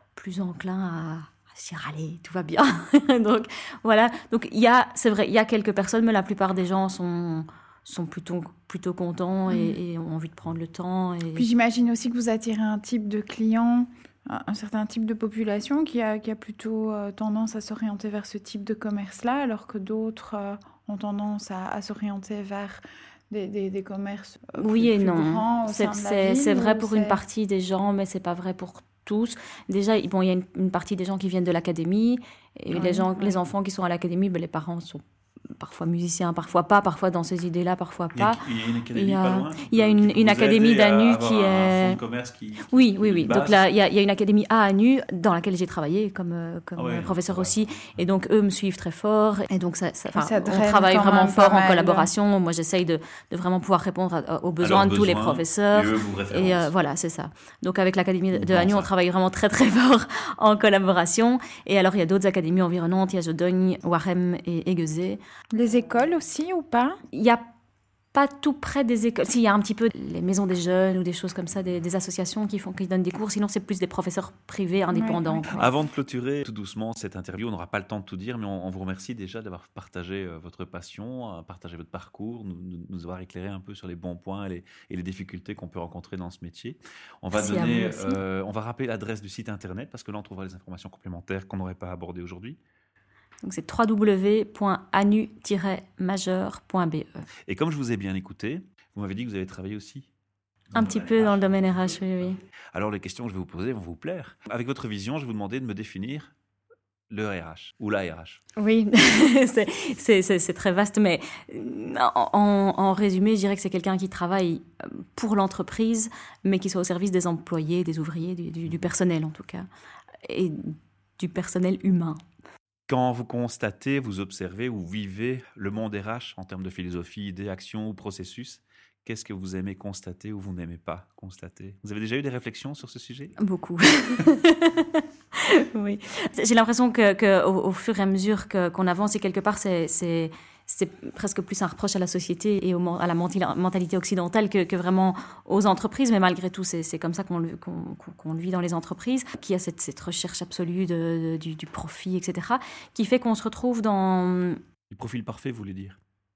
plus enclin à, dire allez, tout va bien. donc voilà. Donc il y a, c'est vrai, il y a quelques personnes, mais la plupart des gens sont sont plutôt, plutôt contents et, mm. ont envie de prendre le temps. Et... Puis j'imagine aussi que vous attirez un type de client, un, certain type de population qui a, qui a plutôt euh, tendance à s'orienter vers ce type de commerce-là, alors que d'autres euh, ont tendance à, s'orienter vers des, des, commerces euh, oui et non. C'est vrai pour une partie des gens, mais c'est pas vrai pour tous. Déjà, bon, il y a une, partie des gens qui viennent de l'académie et les gens, les enfants qui sont à l'académie, ben, les parents sont parfois musicien, parfois pas, parfois dans ces idées-là, parfois pas. Il y a une académie pas loin Il y a une, une académie d'ANU qui est... Un commerce qui, oui, oui, oui. Donc là, il y, a, il y, a, une académie à ANU dans laquelle j'ai travaillé comme, euh, comme ah professeur aussi. Et donc, eux me suivent très fort. Et donc, ça, ça, on travaille vraiment fort en collaboration. Moi, j'essaye de, de, vraiment pouvoir répondre aux besoins de tous les professeurs. Et, euh, voilà, c'est ça. Donc, avec l'académie de ANU, on travaille vraiment très, très fort en collaboration. Et alors, il y a d'autres académies environnantes. Il y a Jodogne, Warem et Egezé. Les écoles aussi ou pas? Il n'y a pas tout près des écoles. S'il y a un petit peu les maisons des jeunes ou des choses comme ça, des, associations qui, font, qui donnent des cours. Sinon, c'est plus des professeurs privés indépendants. Avant de clôturer tout doucement cette interview, on n'aura pas le temps de tout dire, mais on, vous remercie déjà d'avoir partagé euh, votre passion, euh, partagé votre parcours, nous, nous, avoir éclairé un peu sur les bons points et les, et les difficultés qu'on peut rencontrer dans ce métier. On va donner, euh, on va rappeler l'adresse du site internet parce que là, on trouvera les informations complémentaires qu'on n'aurait pas abordées aujourd'hui. Donc c'est www.anu-majeur.be. Et comme je vous ai bien écouté, vous m'avez dit que vous avez travaillé aussi un petit peu dans le domaine RH, oui, oui. Alors les questions que je vais vous poser vont vous plaire. Avec votre vision, je vais vous demander de me définir le RH ou la RH. Oui, c'est très vaste, mais en, résumé, je dirais que c'est quelqu'un qui travaille pour l'entreprise, mais qui soit au service des employés, des ouvriers, du personnel en tout cas, et du personnel humain. Quand vous constatez, vous observez ou vivez le monde RH en termes de philosophie, idées, actions ou processus, qu'est-ce que vous aimez constater ou vous n'aimez pas constater? Vous avez déjà eu des réflexions sur ce sujet? Beaucoup. oui. J'ai l'impression que, au, fur et à mesure qu'on avance, et quelque part, c'est c'est presque plus un reproche à la société et à la mentalité occidentale que, vraiment aux entreprises. Mais malgré tout, c'est comme ça qu'on le, vit dans les entreprises, qui a cette, cette recherche absolue de, du, profit, etc., qui fait qu'on se retrouve dans... Le profil parfait, vous voulez dire?